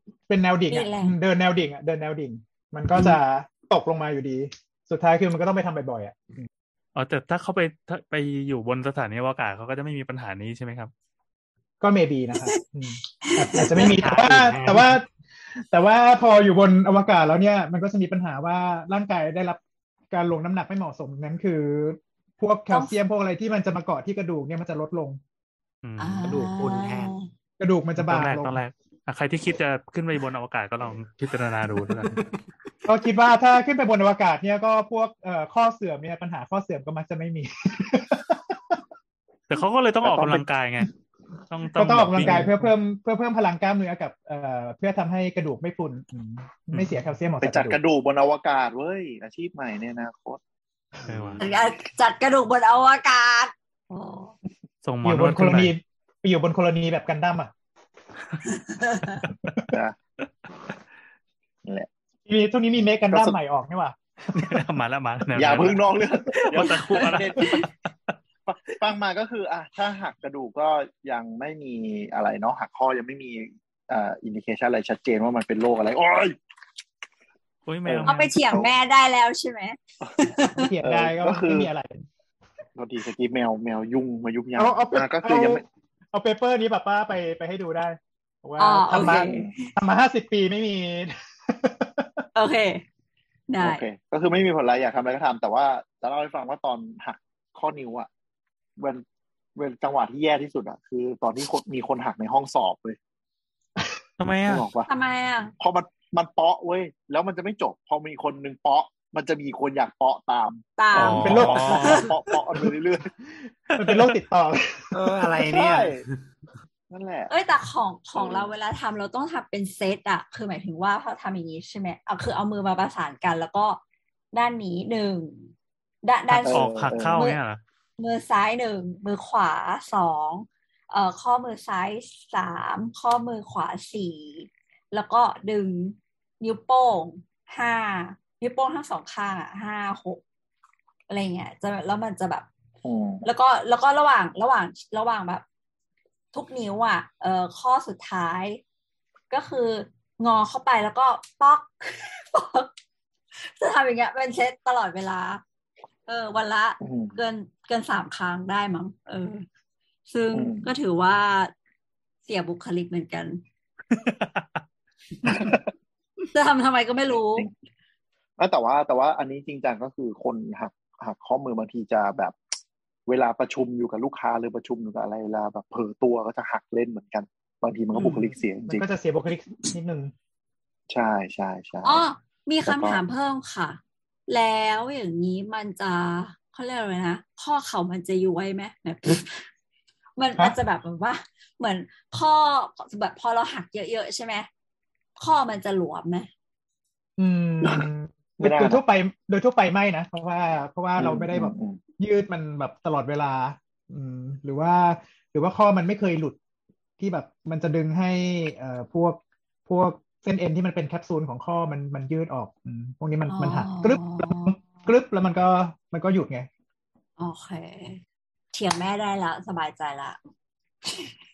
เป็นแนวดิ่งอะมีแรงเดินแนวดิ่งอะเดินแนวดิ่ง มันก็จะตกลงมาอยู่ดี สุดท้ายคือมันก็ต้องไปทำบ่อยๆอะอ๋อแต่ถ้าเขาไปถ้าไปอยู่บนสถานีอวกาศเขาก็จะไม่มีปัญหานี้ใช่ไหมครับ ก็เมบีนะครับอืมอาจอาจจะไม่มีแต่ว่าแต่ว่า แต่ว่าพออยู่บนอวกาศแล้วเนี่ย มันก็จะมีปัญหาว่าร่างกายได้รับ การลงน้ำหนักไม่เหมาะสมนั้นคือ พวกแคลเซียมพวกอะไรที่มันจะมาเกาะที่กระดูกเนี่ยมันจะลดลงอืมอ่ากระดูกพรุนแทนกระดูกมันจะตบาอนงแรกลงตอนแรกอะใครที่คิดจะขึ้นไปบนอวกาศก็ลองพิจารณาดูด้วยกันก็คิดว่าถ้าขึ้นไปบนอวกาศเนี่ยก็พวกเอ่อข้อเสื่อมเนี่ยปัญหาข้อเสื่อมก็มักจะไม่มี แต่เขาก็เลยต้องออกกำลังกายไง ต้องก็ต้องออกกำลังกายวิ่เพื่อเพิ่มเพื่อเพิ่มพลังกล้ามเนื้อกับเอ่อเพื่อทำให้กระดูกไม่พรุนอืมไม่เสียแคลเซียมออกไปจากจัดกกระระดูกดูกบนอวกาศเว้ยอาชีพใหม่ในอนาคตเออว่ะจัดกระดูกบนอวกาศโอ้ส่งหมออยู่นบวดนโคขึ้โลนไปนีไปอยู่บนโคโลนีแบบกันดั้มอะนะนั่นแหละมีช่วงนี้มีเมคกันดั้มก็สใหม่ออกนี่หว่ามาแล้วมาแล้วอย่าเพึ่งนอกเรื่องว่าแต่คู่อะไร ฟังมาก็คือ อะถ้าหักกระดูกก็ยังไม่มีอะไรเนาะหักข้อยังไม่มีอ่าอินดิเคชันอะไรชัดเจนว่ามันเป็นโรคอะไรโอ้ยโอ้ยแมวเอาไปเถียงแม่ได้แล้วใช่ไหมเถียงได้ก็เออก็คือไม่มีอะไรพอดีสกี้แมวแมวยุ่งมายุบยาเอาเอาอะก็คือยังไม่เอาเปเปอร์นี้แบบว่าไปไปให้ดูได้บอกว่าอ๋อโอทำเคมาทำมาห้าสิบปีไม่มี โอเค ได้โอเคก็คือไม่มีผลอะไรอยากทำอะไรก็ทำแต่ว่าจะเล่าให้ฟังว่าตอนหักข้อนิ้วอะ เวนเวนจังหวะที่แย่ที่สุดอะคือ ตอนที่คนมีคนหักในห้องสอบเลยทำไมอะบอกว่าทำไมอะพอมันมันเปาะเว้ยแล้วมันจะไม่จบ พอมีคนหนึ่งเปาะ มันจะมีคนอยากเปาะตาม ตามอ๋อเป็นโรคเปาะเปาะเปาะไปเรื่อยมันเป็นโรคติดต่อเอออะไรๆเนี่ยใช่นั่นแหละเอ้ยแต่ของของเออเราเวลาทำเราต้องทำเป็นเซตอะคือหมายถึงว่าพอทำอย่างนี้ใช่ไหมเอาคือเอามือมาประสานกันแล้วก็ด้านนี้หนึ่งด้านด้านออกหักเข้าเนี่ยเหรอ มือซ้ายหนึ่งมือขวาสองเอ่อข้อมือซ้ายสามข้อมือขวาสี่แล้วก็ดึงนิ้วโป้งห้านิ้วโป้งทั้งสองข้างอะห้าหกอะไรเงี้ยจะแล้วมันจะแบบอืมแล้วก็แล้วก็ระหว่างระหว่างระหว่างแบบ ทุกนิ้วอะเอ่อข้อสุดท้าย ก็คืองอเข้าไปแล้วก็ป๊อกป๊อกจะทำอย่างเงี้ยเป็นเซตตลอดเวลา เออ วันละอืมเกินเกินสามครั้งได้มั้งเออ ซึ่งอืมก็ถือว่าเสียบุคลิกเหมือนกันจะทำทำไมก็ไม่รู้แล้วแต่ว่าแต่ว่าอันนี้จริงจังก็คือคนหักหักข้อมือบางทีจะแบบเวลาประชุมอยู่กับลูกค้าหรือประชุมอยู่กับอะไรเวลาแบบเผลอตัวก็จะหักเล่นเหมือนกัน บางทีมันก็บุคลิกเสียจมันริงก็จะเสียบุคลิกนิดนึงๆใช่ใช่ใช่อ๋อมีแล้วคำก็ถามเพิ่มค่ะ แล้วอย่างนี้มันจะเขาเรียกอะไรนะข้อเข่ามันจะย้วยไหมแบบมันฮะมันจะแบบเหมือนว่า เหมือนข้อแบบพอเราหักเยอะๆใช่ไหมข้อมันจะหลวมไหมอืมไม่น่าโดยทั่วไปโดยทั่วไปไม่นะเพราะว่า เพราะว่าเราไม่ได้แบบอืมยืดมันแบบตลอดเวลา อืม หรือว่า หรือว่าข้อมันไม่เคยหลุดที่แบบมันจะดึงให้เอ่อพวกพวก เส้นเอ็นที่มันเป็นแคปซูลของข้อมันมันยืดออกอืมพวกนี้มันมันหักกรึบแล้วกรึบแล้วมันก็มันก็หยุดไง โอเค เถียงแม่ได้แล้วสบายใจละ